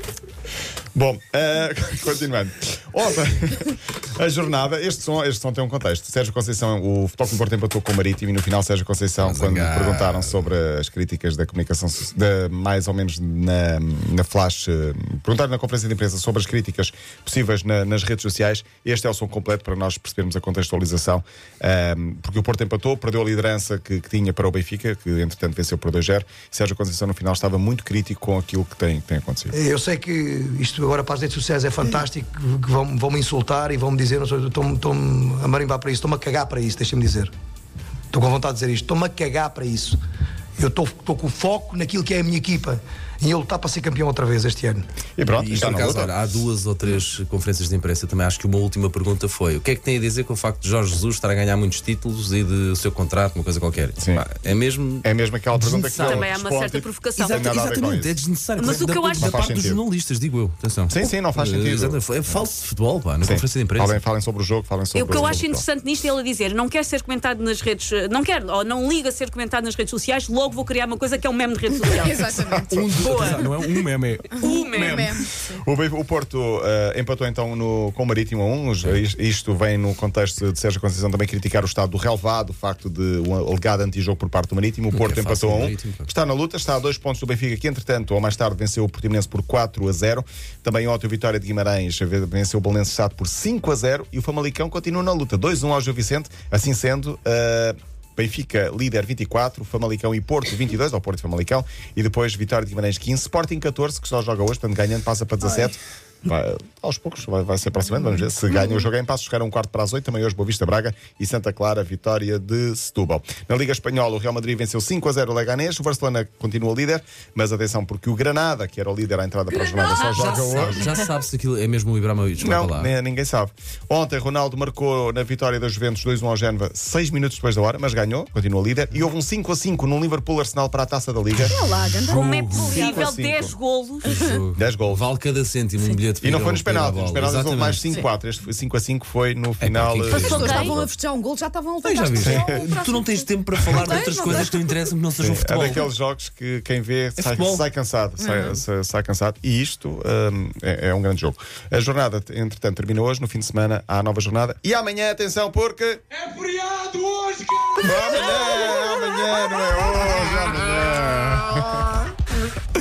Bom, eh, continuando. Ontem, a jornada, este som, este som tem um contexto. Sérgio Conceição, o Futebol Clube do Porto empatou com o Marítimo e no final Sérgio Conceição, quando engar. perguntaram sobre as críticas da comunicação, so- da, mais ou menos na, na flash, eh, perguntaram na conferência de imprensa sobre as críticas possíveis na- nas redes sociais. Este é o som completo para nós percebermos a contextualização, ehm, porque o Porto empatou, perdeu a liderança que, que tinha para o Benfica, que entretanto venceu por 2-0. Sérgio Conceição no final estava muito crítico com aquilo que tem, que tem acontecido. Eu sei que isto agora para as redes sociais é fantástico, que vão, vão me insultar e vão me dizer, não sei, estou-me estou-me a marimbar para isso, estou-me a cagar para isso, deixa-me dizer. Estou com vontade de dizer isto, estou-me a cagar para isso. Eu estou estou com foco naquilo que é a minha equipa e eu lutar para ser campeão outra vez este ano. E pronto, E está por na acaso, luta. olha, há duas ou três conferências de imprensa também. Acho que uma última pergunta foi: o que é que tem a dizer com o facto de Jorge Jesus estar a ganhar muitos títulos e de o seu contrato, uma coisa qualquer? Sim. Pá, É mesmo. É mesmo aquela pergunta que Desnecessário. ele Também há uma responde, certa tipo, provocação. Exato. nada a ver com exatamente, isso. é desnecessário. Mas o da, que eu da- acho- da Não faz parte dos sentido. jornalistas, digo eu. Atenção. Sim, sim, não faz Eh, sentido. exatamente, é falso de futebol, pá, na Sim. Tá conferência de imprensa. Falem, falem sobre o jogo, falem sobre Eu, o que eu sobre acho futebol. interessante nisto é ele dizer: não quer ser comentado nas redes, eh, não quer ou não liga a ser comentado nas redes sociais, logo vou criar uma coisa que é um meme de rede social. Exatamente. Um, Boa. atenção, não é um meme, é Um meme. Mesmo. O, Ben- o Porto eh, empatou então no, com o Marítimo a 1. Isto vem no contexto de Sérgio Conceição também criticar o estado do relevado, o facto de um alegado antijogo por parte do Marítimo. O Porto é fácil empatou a do 1. Marítimo, claro. Está na luta, está a dois pontos do Benfica, que entretanto, ou mais tarde, venceu o Portimonense por 4 a 0. Também ontem o Vitória de Guimarães venceu o Balenço Estado por 5 a 0. E o Famalicão continua na luta, 2 a 1 ao Gil Vicente. Assim sendo, eh, Benfica líder 24, Famalicão e Porto 22, ao Porto e Famalicão, e depois Vitória de Guimarães 15, Sporting 14, que só joga hoje, portanto ganhando passa para 17. vai- aos poucos vai, vai se aproximando. Vamos ver se ganha o jogo em Passos. Chegaram um quarto para as oito. Também hoje Boa Vista Braga e Santa Clara, vitória de Setúbal. Na Liga Espanhola, o Real Madrid venceu 5 a 0 o Leganés. O Barcelona continua líder, mas atenção, porque o Granada, que era o líder à entrada para a jornada, só Já joga se hoje. sabe, já se sabe se aquilo é mesmo o Ibrahimovic. Não, é. desculpa lá. nem- ninguém sabe. Ontem, Ronaldo marcou na vitória da Juventus 2-1 ao Génova 6 minutos depois da hora, mas ganhou, continua líder. E houve um 5 a 5 num Liverpool-Arsenal para a taça da Liga. Olá, ganda. Como é Cinco a possível cinco. 10 golos? 10 gols. Vale cada cêntimo um bilhete E para ir não foi ao- nos para ir à penaltis. Nos bola. penaltis houve mais Exatamente. É 5-4. Este 5-5 foi no final. porque eh, Mas As as pessoas Ok. estavam a festejar um gol, já estavam a Ai, levantar já as viste? pessoas ao Tu próximo. não tens tempo para falar de outras não coisas tens. que não interessam que não sejam É futebol. daqueles jogos que quem vê sai, futebol. Uhum. sai cansado, sai, sai- sai cansado. E isto hum, é, é um grande jogo. A jornada, entretanto, termina hoje. No fim de semana há a nova jornada. E amanhã, atenção, porque. É feriado hoje, cara! Amanhã, amanhã, não é hoje, amanhã.